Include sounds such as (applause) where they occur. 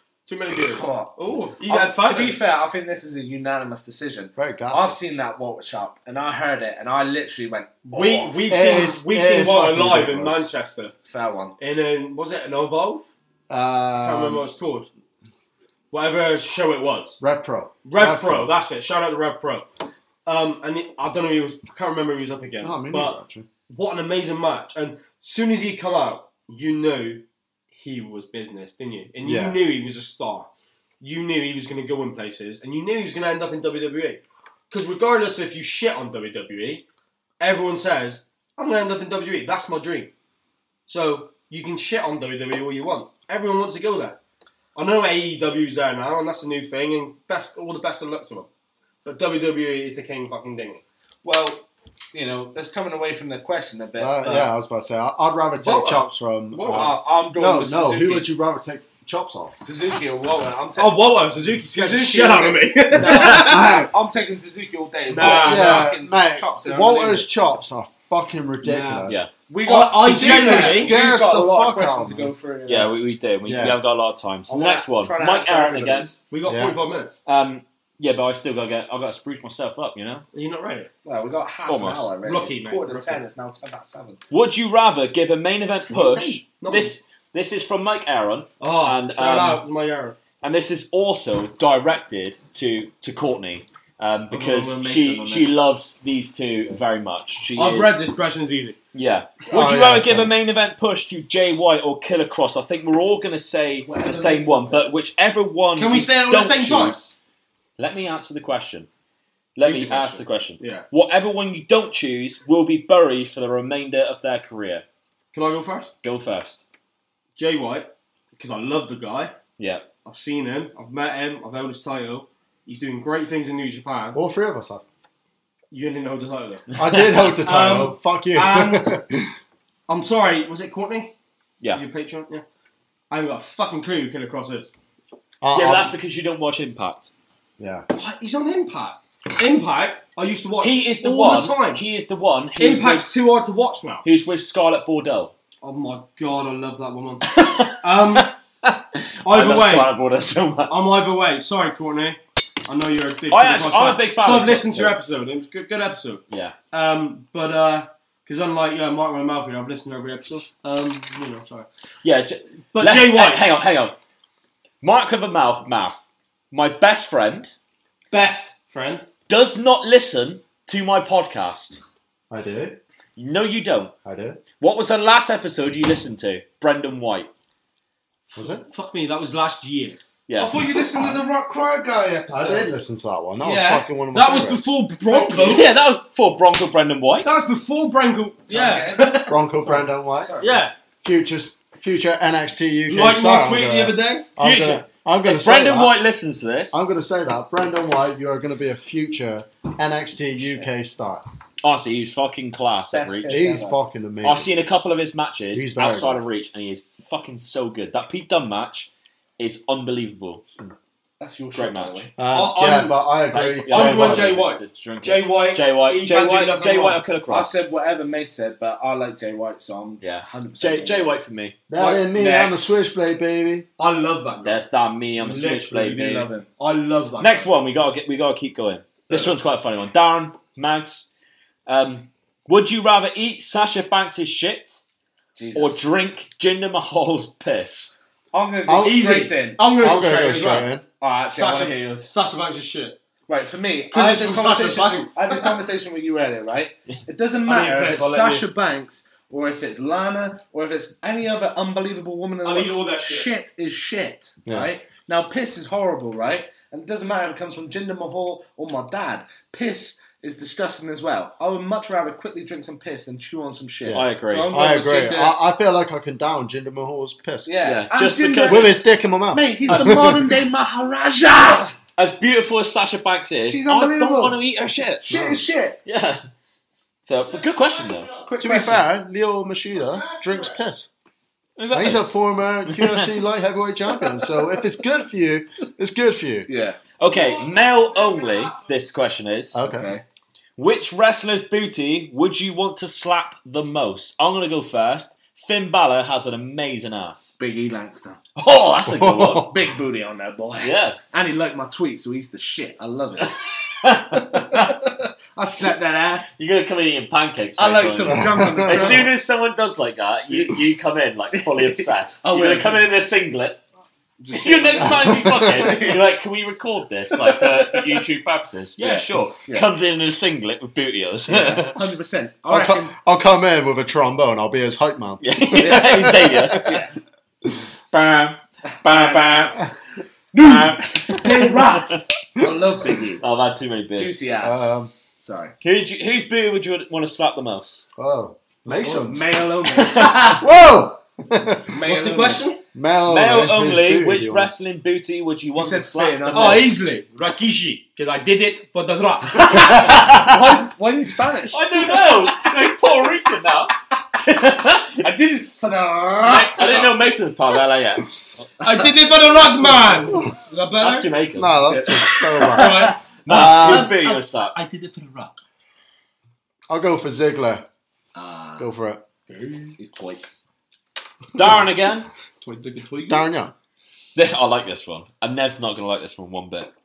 Too many beers. What? Oh, he's I- had five. to be fair, I think this is a unanimous decision. Very gassy. I've seen that Walter Sharp, and I heard it, and I literally went, oh, we we've It seen is- we've it seen is Walter fucking live in ridiculous. Manchester, fair one." and then was it an Evolve? I can't remember Um, what it's called. Whatever show it was, Rev Pro. Rev, Pro, That's it. Shout out to Rev Pro. Um, and he- I don't know. Who he was, I can't remember who he was up against, Oh, me but neither, actually. what an amazing match! And as soon as he come out, you knew he was business, didn't you? And you Yeah. knew he was a star. You knew he was going to go in places, and you knew he was going to end up in WWE. Because regardless if you shit on WWE, everyone says I'm going to end up in WWE. That's my dream. So you can shit on WWE all you want. Everyone wants to go there. I know AEW's there now, and that's a new thing. And best, all the best of luck to them. But WWE is the king fucking dingy. Well, you know, that's coming away from the question a bit. Uh, but yeah, I was about to say. I, I'd rather take Walter. chops from. Walter, uh, I'm going no, no. with Suzuki. Who would you rather take chops off? Suzuki or Walter? I'm taking. Oh, Walter Suzuki scared the Suzuki, shit out of me. (laughs) Mate, I'm taking Suzuki all day. Nah, Walter yeah, fucking mate, chops are Walter's unbelievable. chops are fucking ridiculous. Yeah. We got. I- I Suzuki genuinely- scares scares got the a lot of fuck out questions of to me. go through. you know. Yeah, we, we did. We, Yeah. we haven't got a lot of time. So I'm the gonna next one, try to Mike answer Aaron again. everybody's. we got Yeah. 45 minutes. Um, yeah, but I still got to get. I've got to spruce myself up, you know. Are you not ready? Well, we got half Almost. an hour. Really. Lucky, it's mate, Quarter to lucky. ten. It's now ten past seven. Would you rather give a main event push? No. This this is from Mike Aaron, Oh, And, shout um, out to my Aaron. and this is also directed to to Courtney um, because I'm gonna make some she on she this. loves these two very much. She I've is- read this question's easy. Yeah. Would Oh, you yeah, rather give a same. main event push to Jay White or Killer Cross? I think we're all going to say the Whatever same makes one, sense. but whichever one. Can we you say it at the don't same time? choose- Let me answer the question. Let me ask the question. Yeah. Whatever one you don't choose will be buried for the remainder of their career. Can I go first? Go first. Jay White, because I love the guy. Yeah. I've seen him. I've met him. I've held his title. He's doing great things in New Japan. All three of us have. You didn't hold the title though. I did hold the title. Fuck you. Um, (laughs) Uh, and- I'm sorry. Was it Courtney? Yeah. Your Patreon? Yeah. I haven't got a fucking clue who Killer Cross is. Uh, Yeah, but um, that's because you don't watch Impact. yeah. What? He's on Impact. Impact. I used to watch. He is the all one. The time. He is the one who's with, Impact's too hard to watch now. who's with Scarlett Bordeaux. Oh my god, I love that woman. um, I either love way, Scarlett Bordeaux so much. I'm either way. Sorry, Courtney. I know you're a big. Killer I actually- Cross I'm a big fan So of I've listened to your Killer. episode. It was a good, good episode. Yeah. Um, but because unlike yeah, Mark and Malfoy, I've listened to every episode. Um, you know, sorry. Yeah, J- But let- Jay White, Hang, hang on, hang on. Mark with a mouth, mouth. My best friend best friend. does not listen to my podcast. I do. No, you don't. I do. What was the last episode you listened to? Brendan White. Was it? Uh, Fuck me, that was last year. Yeah. I thought you listened to the Rock Cry Guy episode. I did listen to that one. That Yeah. was fucking one of my That was favorites. before Bronco. yeah, that was before Bronco Brendan White. That was before Bronco. Yeah. (laughs) Bronco Brandon White. Yeah. Future, future NXT UK. Like my star, I'm tweet the gonna- other day. I'm Future. gonna- I'm going to If say Brendan that. White listens to this, I'm going to say that. Brandon White, you are going to be a future NXT UK star. honestly, he's fucking class at Best Reach. person. He's fucking amazing. I've seen a couple of his matches He's very outside good. of Reach, and he is fucking so good. That Pete Dunne match is unbelievable. That's your Great show, by the match. way. Uh, I- yeah, I'm- but I That is- agree. yeah, I'm going White. Jay White. It's a drink. Jay White. Jay he White. Jay can't do White. nothing Jay wrong. White. I could have I crossed. said whatever May said, but I like Jay White, so I'm Yeah. 100%. Jay, Jay in. White for me. That ain't me. I'm a Next. switchblade, baby. I love that guy. That's not me. I'm a Literally, switchblade. we baby. love him. I love that Next guy. one, we gotta get, we gotta keep going. This one's quite a funny one. Darren, Mags, um, would you rather eat Sasha Banks' shit Jesus. or drink Jinder Mahal's piss? I'm going to I'll- go straight in. I'm going to I'll go go, straight go as straight well. in. Oh, actually, I want to Sasha, hear yours. Sasha Banks is shit. Right, for me, 'Cause I had, it's this from Sasha conversation, Banks. I had this conversation with you (laughs) earlier, right? It doesn't I mean, matter if Chris, it's I'll let Sasha Banks or if it's Lana or if it's any other unbelievable woman in the I world. need all that shit. shit is shit, Yeah. right? Now, piss is horrible, right? And it doesn't matter if it comes from Jinder Mahal or my dad. Piss is disgusting as well. I would much rather quickly drink some piss than chew on some shit. Yeah. I agree. So I'm I going with agree. Jinder. I, I feel like I can down Jinder Mahal's piss. yeah. Yeah, And just Jinder- because- With his dick in my mouth. Mate, he's the modern day (laughs) Maharaja! As beautiful as Sasha Banks is, She's I don't unbelievable. want to eat her shit. Shit is shit. Yeah. So, but good question though. Quick to be question. fair, Leo Machida drinks piss. And He's a former UFC light heavyweight champion, so if it's good for you, it's good for you. Yeah. Okay, male only. This question is: Okay. Okay. Which wrestler's booty would you want to slap the most? I'm gonna go first. Finn Balor has an amazing ass. Big E Langston. (laughs) Oh, that's a good one. Big booty on that boy. (laughs) Yeah. (laughs) And he liked my tweet, so he's the shit. I love (laughs) it. I slapped that ass. You're gonna come in eating pancakes. I mate, like aren't some you? junk on the (laughs) As ground. soon as someone does like that, you, you come in like (laughs) fully obsessed. I You're gonna will, come in just- in a singlet. (laughs) Your next time you fuck it, you're like, can we record this like uh, for, for YouTube purposes? Yeah, Yeah. sure. (laughs) Yeah. Comes in in a singlet with bootios. (laughs) Yeah, 100%. I I'll, co- reckon. I'll come in with a trombone. I'll be his hype man. Xavier. (laughs) Bam, bam, (laughs) bam. bam. Big rocks. I love Big (laughs) E. I've had too many beers. Juicy ass. Um, Sorry. Who do you, whose booty would you want to slap the most? oh, makes Oh, sense. (laughs) Male only. (laughs) Whoa! Male What's the only. question? Male, Male who's only, booty which do you want? wrestling booty would you want to said slap Finn, the I most? Oh, easily. Rakishi. Because I did it for the rock. Why is, why is he Spanish? I don't know. (laughs) He's Puerto Rican now. (laughs) I didn't. Ta-da. I, I didn't know Mason was part of LAX. I did it for the rock, (laughs) man. Is that That's better? Jamaican. No, that's just so All bad. right. no. Uh, who's booty you want to slap? I did it for the rock. I'll go for Ziggler. Ah. go for it. He's toy. Darren again. Tweet, tweet, tweet. Darren Young. This I like this one. And Nev's not going to like this one one bit.